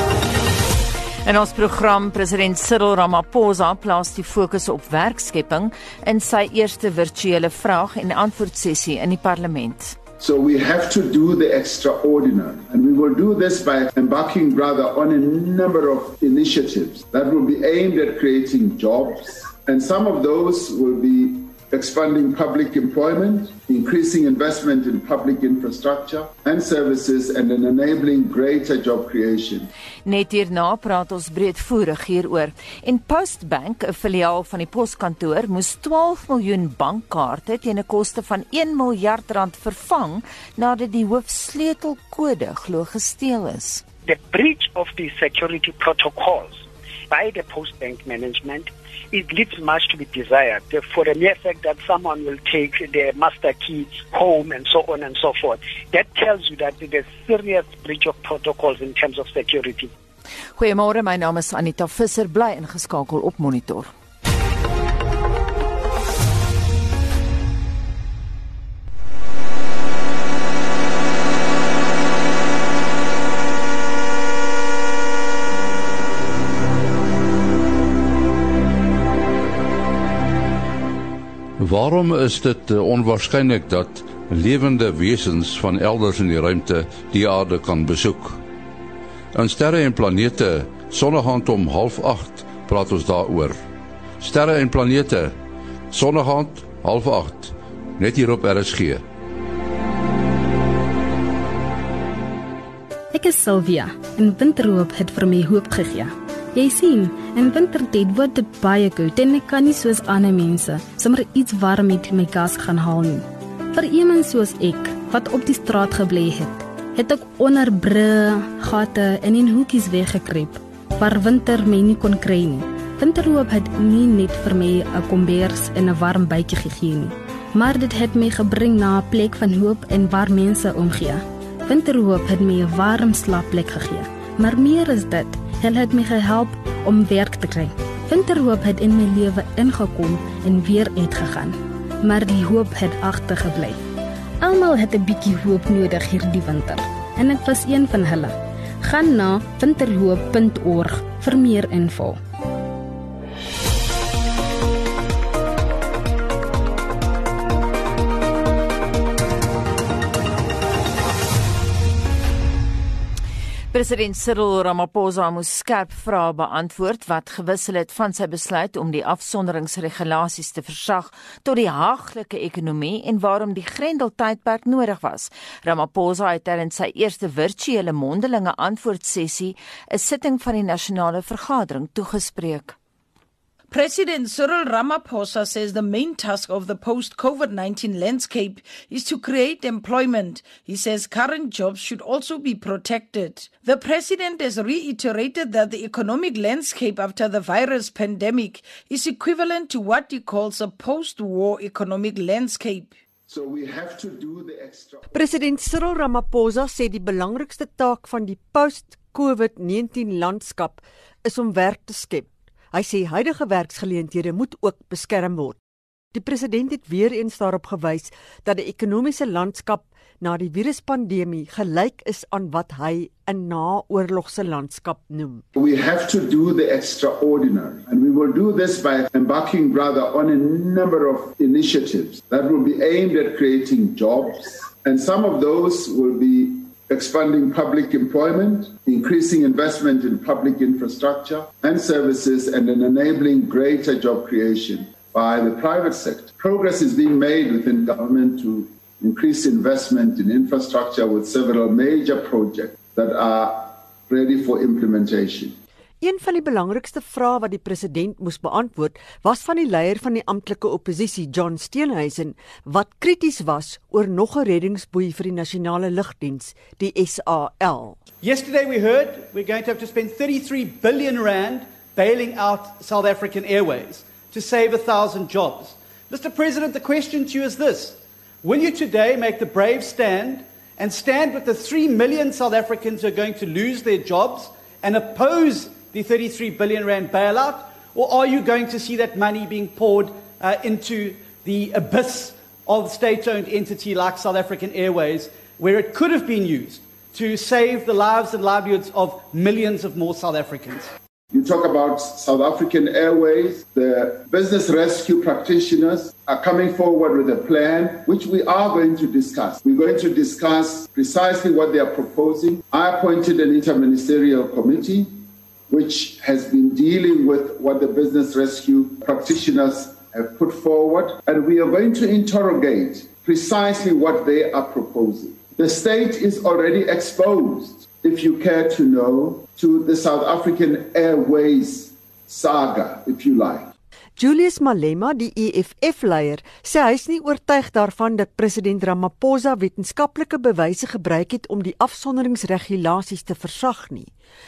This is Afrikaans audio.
En ons program president Cyril Ramaphosa plaas die fokus op werkskepping in sy eerste virtuele vraag en antwoord sessie in die parlement. So we have to do the extraordinary. And we will do this by embarking rather on a number of initiatives that will be aimed at creating jobs. And some of those will be expanding public employment, increasing investment in public infrastructure and services, and in enabling greater job creation. Net hierna praat ons breedvoerig hieroor. En Postbank, 'n filiaal van die poskantoor, moes 12 miljoen bankkaarte teen 'n koste van 1 miljard rand vervang nadat die hoofsleutelkode glo gesteel is. The breach of the security protocols by the post bank management it leaves much to be desired for the mere fact that someone will take their master key home and so on and so forth. That tells you that there's serious breach of protocols in terms of security. Goeiemôre, my naam is Anita Visser, bly ingeskakel op Monitor. Waarom is dit uh, onwaarskynlik dat lewende wesens van elders in die ruimte die aarde kan besoek? In sterre en planete, sonnehand om 08:30 praat ons daaroor. Sterre en planete, sonnehand 08:30 net hier op RSG. Ek is Sylvia en winterhoop het vir my hoop gegee. Jy sien, in wintertyd word dit baie koud en ek kan nie soos ander mense sommer iets warm met my gas gaan haal nie. Vir iemand soos ek wat op die straat gebly het, het ek onder bru, gate en in hoekies weggekruip waar winter my nie kon kry nie. Winterhoop het nie net vir my 'n kombers en 'n warm bytjie gegee nie, maar dit het my gebring na 'n plek van hoop en waar mense omgee. Winterhoop het my 'n warm slaapplek gegee, maar meer is dit Hulle het my gehelp om werk te kry. Winterhoop het in my lewe ingekom en weer uitgegaan, maar die hoop het agtergebly. Almal het 'n bietjie hoop nodig hierdie winter, en ek was een van hulle. Gaan na winterhoop.org vir meer info. President Cyril Ramaphosa moes skerp vrae beantwoord wat gewissel het van sy besluit om die afsonderingsregulasies te versag tot die haaglike ekonomie en waarom die Grendeltydperk nodig was. Ramaphosa het tydens sy eerste virtuele mondelinge antwoordsessie 'n sitting van die nasionale vergadering toegespreek. President Cyril Ramaphosa says the main task of the post COVID 19 landscape is to create employment. He says current jobs should also be protected. The president has reiterated that the economic landscape after the virus pandemic is equivalent to what he calls a post war economic landscape. So we have to do the extra President Cyril Ramaphosa sê die belangrikste taak van die post-COVID-19 landskap is om werk te skep. Hy sê huidige werksgeleenthede moet ook beskerm word. Die president het weer eens daarop gewys dat die ekonomiese landskap na die viruspandemie gelyk is aan wat hy 'n naoorlogse landskap noem. We have to do the extraordinary, and we will do this by embarking rather on a number of initiatives that will be aimed at creating jobs, and some of those will be expanding public employment, increasing investment in public infrastructure and services, and in enabling greater job creation by the private sector. Progress is being made within government to increase investment in infrastructure with several major projects that are ready for implementation. Een van die belangrikste vrae wat die president moes beantwoord, was van die leier van die amptelike oppositie, John Steenhuisen, wat krities was oor nog 'n reddingsboei vir die nasionale lugdiens, die SAL. Yesterday we heard we're going to have to spend 33 billion rand bailing out South African Airways to save 1000 jobs. Mr President, the question to you is this: Will you today make the brave stand and stand with the 3 million South Africans who are going to lose their jobs and oppose the 33 billion rand bailout? Or are you going to see that money being poured uh, into the abyss of state owned entity like South African Airways, where it could have been used to save the lives and livelihoods of millions of more South Africans. You talk about South African Airways, the business rescue practitioners are coming forward with a plan, which we are going to discuss. We're going to discuss precisely what they are proposing. I appointed an interministerial committee, which has been dealing with what the business rescue practitioners have put forward, and we are going to interrogate precisely what they are proposing. The state is already exposed, if you care to know, to the South African Airways saga, if you like. Julius Malema, die EFF-leier, sê hy is nie oortuig daarvan dat president Ramaphosa wetenskaplike bewyse gebruik het om die afsonderingsregulasies te versag nie.